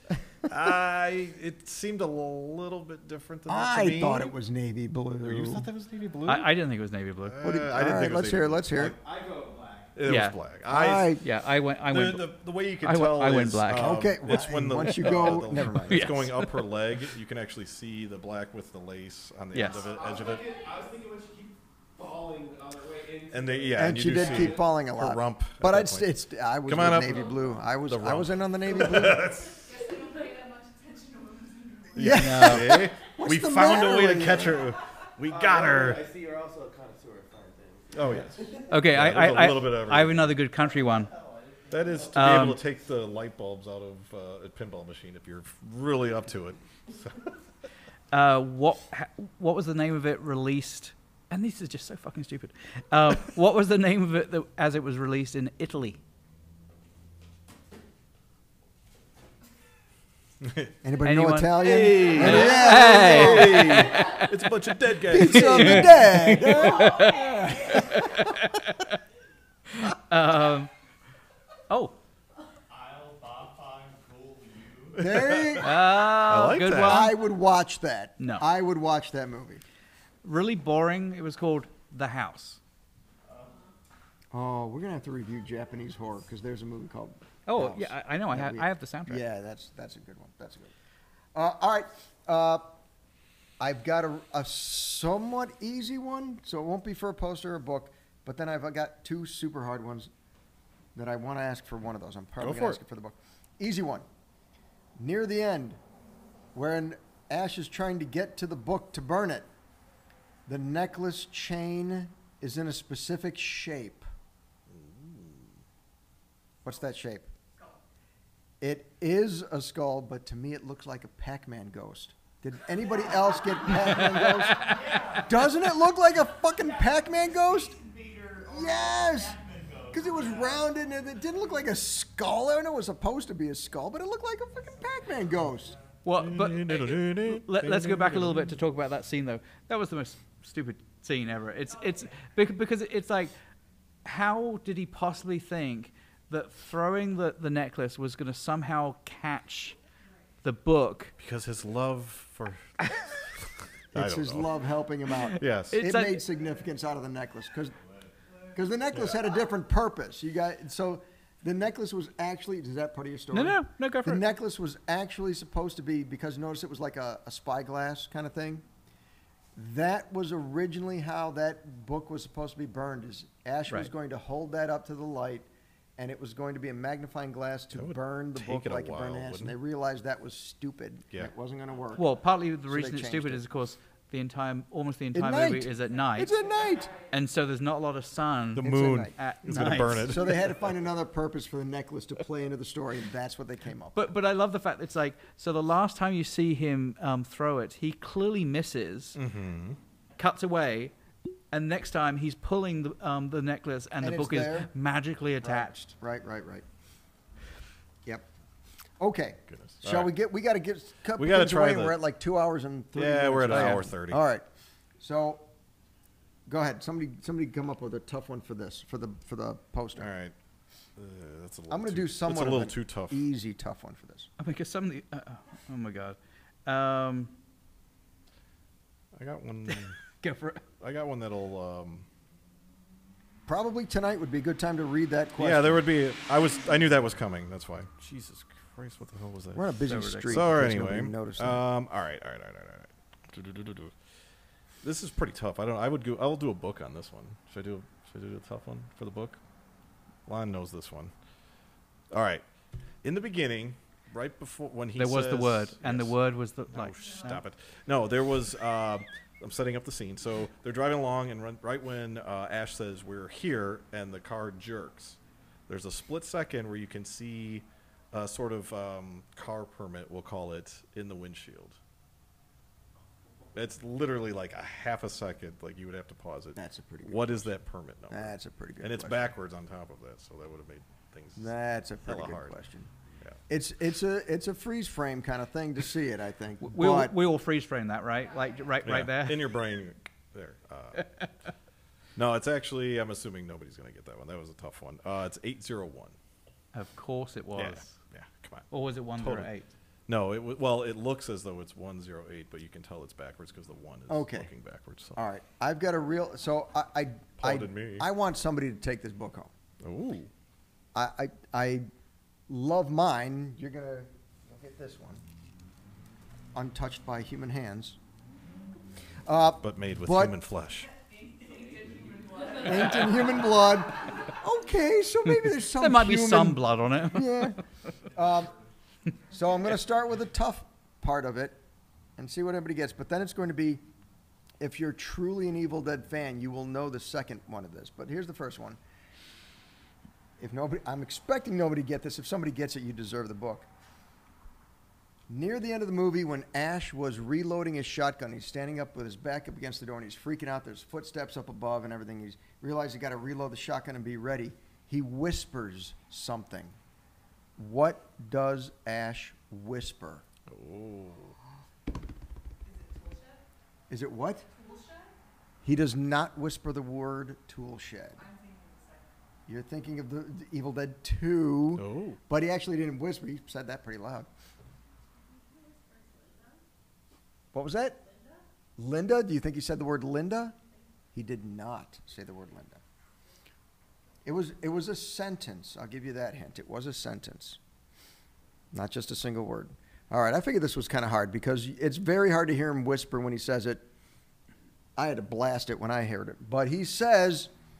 I it seemed a little bit different than that to I me. thought it was navy blue. You thought that was navy blue? I, I didn't think it was navy blue. Uh, All I didn't right, think it was let's navy hear. it, blue. Let's hear. it. I go black. It Yeah. was black. All I, right. Yeah, I went. I the, went. the, the way you can I went- tell I went is, black. um, Okay, it's well, when the once you the- go- the- never mind. It's Yes. going up her leg. You can actually see the black with the lace on the Yes. end of it, edge of it, I was thinking when she keep falling the other way in. and they yeah. and you she do did see keep falling a her lot. rump at But that I'd point. st- it's I was Come with on up. navy blue. I was I rump. was in on the navy blue. Guess I don't pay that much attention to women's underwear. Yeah. Eh? we the found a matter way with to you? catch her. We got her. I see you're also a connoisseur of fine things. Oh yes, okay, Yeah, I, there's a I, I, little bit of I have another good country one. that is to be Um, able to take the light bulbs out of uh, a pinball machine if you're really up to it. Uh, what ha- What was the name of it released? And this is just so fucking stupid. Uh, what was the name of it that, as it was released in Italy? Anybody know Anyone? Italian? And Hey, Hey, it's a bunch of dead guys. Pizza of the dead. oh, I'll bop on gold you. There you- ah, like good that. one. I would watch that. No. I would watch that movie. Really boring. It was called The House. Oh, we're gonna have to review Japanese horror because there's a movie called. Oh House. yeah, I, I know. I that have we- I have the soundtrack. Yeah, that's that's a good one. That's a good. One. Uh, all right, uh, I've got a, a somewhat easy one, so it won't be for a poster or a book. But then I've got two super hard ones that I want to ask for one of those. I'm probably Go going to for ask it. it for the book. Easy one. Near the end, when Ash is trying to get to the book to burn it. The necklace chain is in a specific shape. What's that shape? It is a skull, but to me it looks like a Pac-Man ghost. Did anybody else get Pac-Man ghost? Doesn't it look like a fucking Pac-Man ghost? Yes, because it was rounded and it didn't look like a skull. I know it was supposed to be a skull, but it looked like a fucking Pac-Man ghost. Well, but let, us go back a little bit to talk about that scene though. That was the most stupid scene ever. It's it's bec- because it's like, how did he possibly think that throwing the the necklace was going to somehow catch the book? Because his love for. I It's don't his know. love helping him out. Yes. It's it like- made significance out of the necklace because the necklace had a different purpose. You got so the necklace was actually is that part of your story? No, no, no, go for The it. necklace was actually supposed to be because notice it was like a, a spyglass kind of thing. That was originally how that book was supposed to be burned. Is Ash was Right. going to hold that up to the light, and it was going to be a magnifying glass to That would burn the take book it a like it burned while, ash. And wouldn't they it? realized that was stupid. and Yeah. it wasn't going to work. Well, partly the they reason it's changed stupid it. is of course the entire almost the At entire night. movie is at night, It's at night. and so there's not a lot of sun. The at moon night. is going to burn it. So they had to find another purpose for the necklace to play into the story, and that's what they came up with. But but I love the fact that it's like so the last time you see him um, throw it, he clearly misses, Mm-hmm. cuts away, and next time he's pulling the um, the necklace and, And the it's book is there. magically attached. Right, right, right. Yep. Okay. Goodness. Shall All we right. get? We got to get. Cut We gotta things try away, and the- We're at like two hours and three. Yeah, we're minutes at an left. hour 30. All right. So, go ahead. Somebody, somebody, come up with a tough one for this for the for the poster. All right. Uh, that's a little I'm going to too- do somewhat That's a of E- little an too tough. easy, tough one for this. Oh, because some of the uh, uh, oh my god, um, I got one. go for it. I got one that'll. Um, Probably tonight would be a good time to read that question. yeah, there would be. I was. I knew that was coming. That's why. Jesus Christ! What the hell was that? We're on a busy So street. ridiculous. So in case anyway, nobody noticed that. um, all right, all right, all right, all right, all right. Do-do-do-do-do. This is pretty tough. I don't. I would go. I'll do a book on this one. Should I do? Should I do a tough one for the book? Lon knows this one. All right. In the beginning, right before when he there was the says- word, and the Yes. word was the No, like. stop it. No, there was. Uh, I'm setting up the scene. So they're driving along, and run, right when uh, Ash says we're here, and the car jerks, there's a split second where you can see a sort of um, car permit, we'll call it, in the windshield. It's literally like a half a second. Like you would have to pause it. That's a pretty good What is that permit number? That's a pretty good. and it's question. backwards on top of that, so that would have made things. That's a pretty hella good hard. question. Yeah. It's it's a it's a freeze frame kind of thing to see it. I think. We all, but we all freeze frame that right, like right right Yeah, there. in your brain. There. Uh, no, it's actually. I'm assuming nobody's gonna get that one. That was a tough one. Uh, it's eight zero one. of course it was. Yeah. Yeah. Come on. Or was it one Totally. zero eight? No. It w- well, it looks as though it's one zero eight, but you can tell it's backwards because the one is Okay. looking backwards. So. all right, I've got a real. So I I I, Pardon me. I want somebody to take this book home. Ooh. I I, I love mine. You're gonna you'll get this one. Untouched by human hands. Uh, But made with But- human flesh. inked in human blood. Okay, so maybe there's some. There might be human some blood on it. yeah. Um, so I'm going to start with the tough part of it and see what everybody gets. But then it's going to be if you're truly an Evil Dead fan, you will know the second one of this. But here's the first one. If nobody, I'm expecting nobody to get this. If somebody gets it, you deserve the book. Near the end of the movie, when Ash was reloading his shotgun, he's standing up with his back up against the door and he's freaking out. There's footsteps up above and everything. He's realized he got to reload the shotgun and be ready. He whispers something. What does Ash whisper? Ooh. Is it what? He does not whisper the word tool shed. You're thinking of the, the Evil Dead 2, Oh. but he actually didn't whisper. He said that pretty loud. What was that? Linda? Do you think he said the word Linda? He did not say the word Linda. It was, it was a sentence. I'll give you that hint. It was a sentence, not just a single word. All right, I figured this was kind of hard because it's very hard to hear him whisper when he says it. I had to blast it when I heard it. But he says,